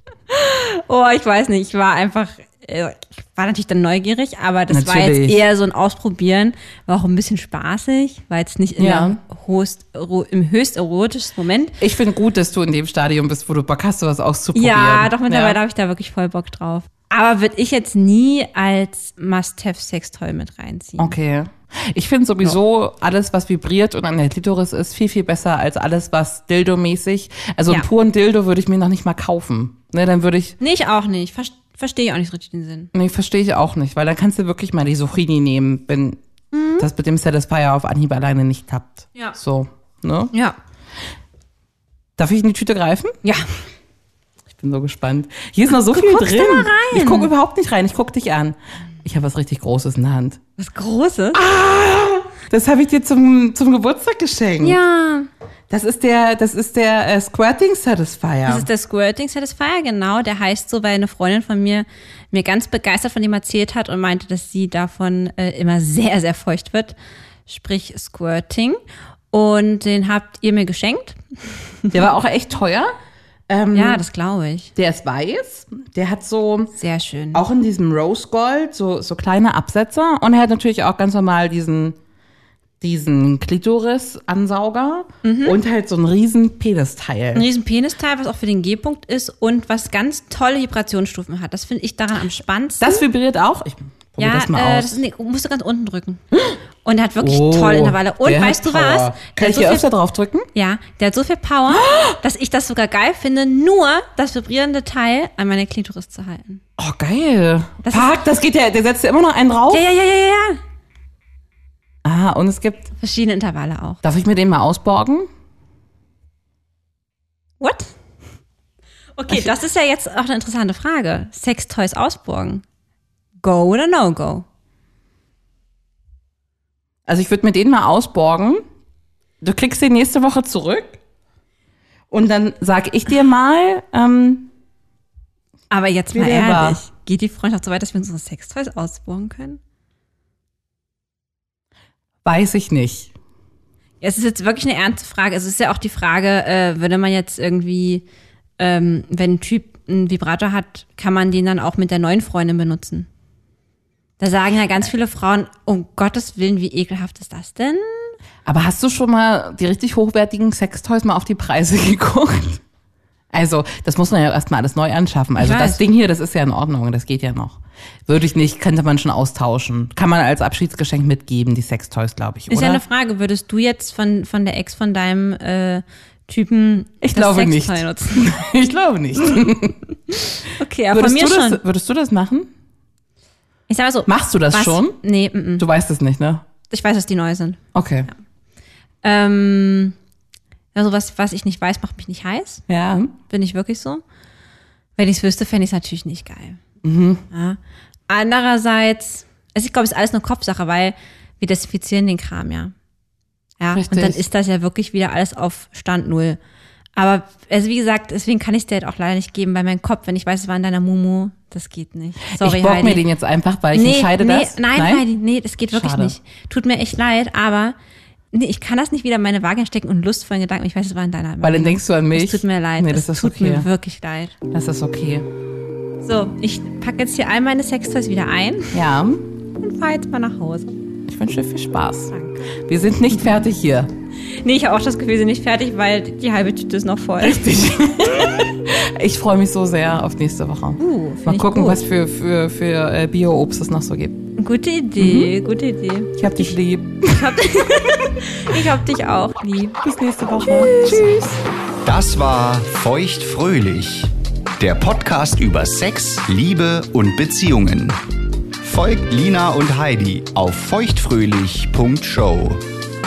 Oh, ich weiß nicht, ich war einfach, äh, ich war natürlich dann neugierig, aber das war jetzt Natürlich. eher so ein Ausprobieren, war auch ein bisschen spaßig, war jetzt nicht in Ja. der Host, ro- im höchst erotischsten Moment. Ich finde gut, dass du in dem Stadium bist, wo du Bock hast, sowas auszuprobieren. Ja, doch mittlerweile Ja. habe ich da wirklich voll Bock drauf. Aber würde ich jetzt nie als Must-Have-Sextoy mit reinziehen. Okay. Ich finde sowieso alles, was vibriert und an der Klitoris ist, viel, viel besser als alles, was Dildo-mäßig. Also Ja. einen puren Dildo würde ich mir noch nicht mal kaufen. Ne, dann würde ich, Nee, ich auch nicht. Ver Verstehe ich auch nicht so richtig den Sinn. nee, verstehe ich auch nicht, weil dann kannst du wirklich mal die Suchini nehmen, wenn das mit dem Satisfier auf Anhieb alleine nicht klappt. Mhm. Ja. So, ne? Ja. Darf ich in die Tüte greifen? Ja. Ich bin so gespannt. Hier ist noch so viel guckst drin. immer rein. Ich gucke überhaupt nicht rein, ich gucke dich an. Ich habe was richtig Großes in der Hand. Was Großes. Das habe ich dir zum, zum Geburtstag geschenkt. Ja. Das ist der, das ist der äh, Squirting Satisfier. Das ist der Squirting Satisfier, genau. Der heißt so, weil eine Freundin von mir mir ganz begeistert von dem erzählt hat und meinte, dass sie davon äh, immer sehr, sehr feucht wird. Sprich Squirting. Und den habt ihr mir geschenkt? der war auch echt teuer. Ähm, Ja, das glaube ich. Der ist weiß. Der hat so Sehr schön. auch in diesem Rose Gold so, so kleine Absätze und er hat natürlich auch ganz normal diesen diesen Klitoris-Ansauger Mhm. und halt so einen riesen Penisteil. Ein riesen Penisteil, was auch für den G-Punkt ist und was ganz tolle Vibrationsstufen hat. Das finde ich daran am spannendsten. Das vibriert auch. Ich probier ja, das mal äh, aus. das ist, nee, musst du ganz unten drücken. Und hat wirklich Oh, tolle Intervalle. Und der hat weißt du Power. was? Der Kann hat ich so hier viel öfter drauf drücken? Ja, der hat so viel Power, dass ich das sogar geil finde, nur das vibrierende Teil an meine Klitoris zu halten. Oh, geil. Das Park, das geht ja, der setzt ja immer noch einen drauf. Ja, ja, ja, ja, ja, ja. Ah, und es gibt, Verschiedene Intervalle auch. darf ich mir den mal ausborgen? What? Okay, das ist ja jetzt auch eine interessante Frage. Sextoys ausborgen. Go oder no go? Also ich würde mir den mal ausborgen. Du kriegst den nächste Woche zurück. Und dann sag ich dir mal, ähm, Aber jetzt mal Whatever. ehrlich, geht die Freundschaft so weit, dass wir unsere Sextoys ausborgen können? weiß ich nicht. Ja, Es ist jetzt wirklich eine ernste Frage. Also Es ist ja auch die Frage, äh, würde man jetzt irgendwie, ähm, wenn ein Typ einen Vibrator hat, kann man den dann auch mit der neuen Freundin benutzen? Da sagen ja ganz viele Frauen, um Gottes Willen, wie ekelhaft ist das denn? Aber hast du schon mal die richtig hochwertigen Sextoys mal auf die Preise geguckt? Also, das muss man ja erstmal alles neu anschaffen. Also Ich weiß. das Ding hier, das ist ja in Ordnung, das geht ja noch. Würde ich nicht, könnte man schon austauschen. Kann man als Abschiedsgeschenk mitgeben, die Sextoys, glaube ich, Ist ja oder? eine Frage, würdest du jetzt von, von der Ex von deinem äh, Typen Ich das glaube Sextoy nicht. nutzen? ich glaube nicht. Okay, aber von Würdest mir du, schon. das, würdest du das machen? Ich sag mal so, Machst du das was? schon? Nee, mm, mm. Du weißt es nicht, ne? ich weiß, dass die neu sind. Okay. Ähm, Also was, was ich nicht weiß, macht mich nicht heiß. Ja. Bin ich wirklich so? Wenn ich es wüsste, fände ich es natürlich nicht geil. Mhm. Ja. Andererseits, also ich glaube, es ist alles eine Kopfsache, weil wir desinfizieren den Kram ja. Ja, Richtig. und dann ist das ja wirklich wieder alles auf Stand Null. Aber, also wie gesagt, deswegen kann ich es dir halt auch leider nicht geben, weil mein Kopf, wenn ich weiß, es war in deiner Mumu, das geht nicht. Sorry, ich bock Heidi. mir den jetzt einfach, weil ich entscheide nee, das. Nein, Heidi, nee, das geht wirklich Schade. nicht. Tut mir echt leid, aber nee, ich kann das nicht wieder in meine Waage stecken und lustvollen Gedanken. Ich weiß, es war in deiner Weil dann denkst du an mich. es tut mir leid. Nee, das es ist tut okay. mir wirklich leid. Das ist okay. So, ich packe jetzt hier all meine Sextoys wieder ein Ja. und fahre jetzt mal nach Hause. Ich wünsche dir viel Spaß. Danke. Wir sind nicht fertig hier. Nee, ich habe auch das Gefühl, sie sind nicht fertig, weil die halbe Tüte ist noch voll. Richtig. ich freue mich so sehr auf nächste Woche. Uh, find Mal ich gucken, gut. was für, für, für äh, Bio-Obst es noch so gibt. Gute Idee, Mhm. gute Idee. Ich hab dich lieb. Ich hab, ich hab dich auch lieb. Bis nächste Woche. Tschüss. Das war Feuchtfröhlich, der Podcast über Sex, Liebe und Beziehungen. Folgt Lina und Heidi auf feuchtfröhlich.show.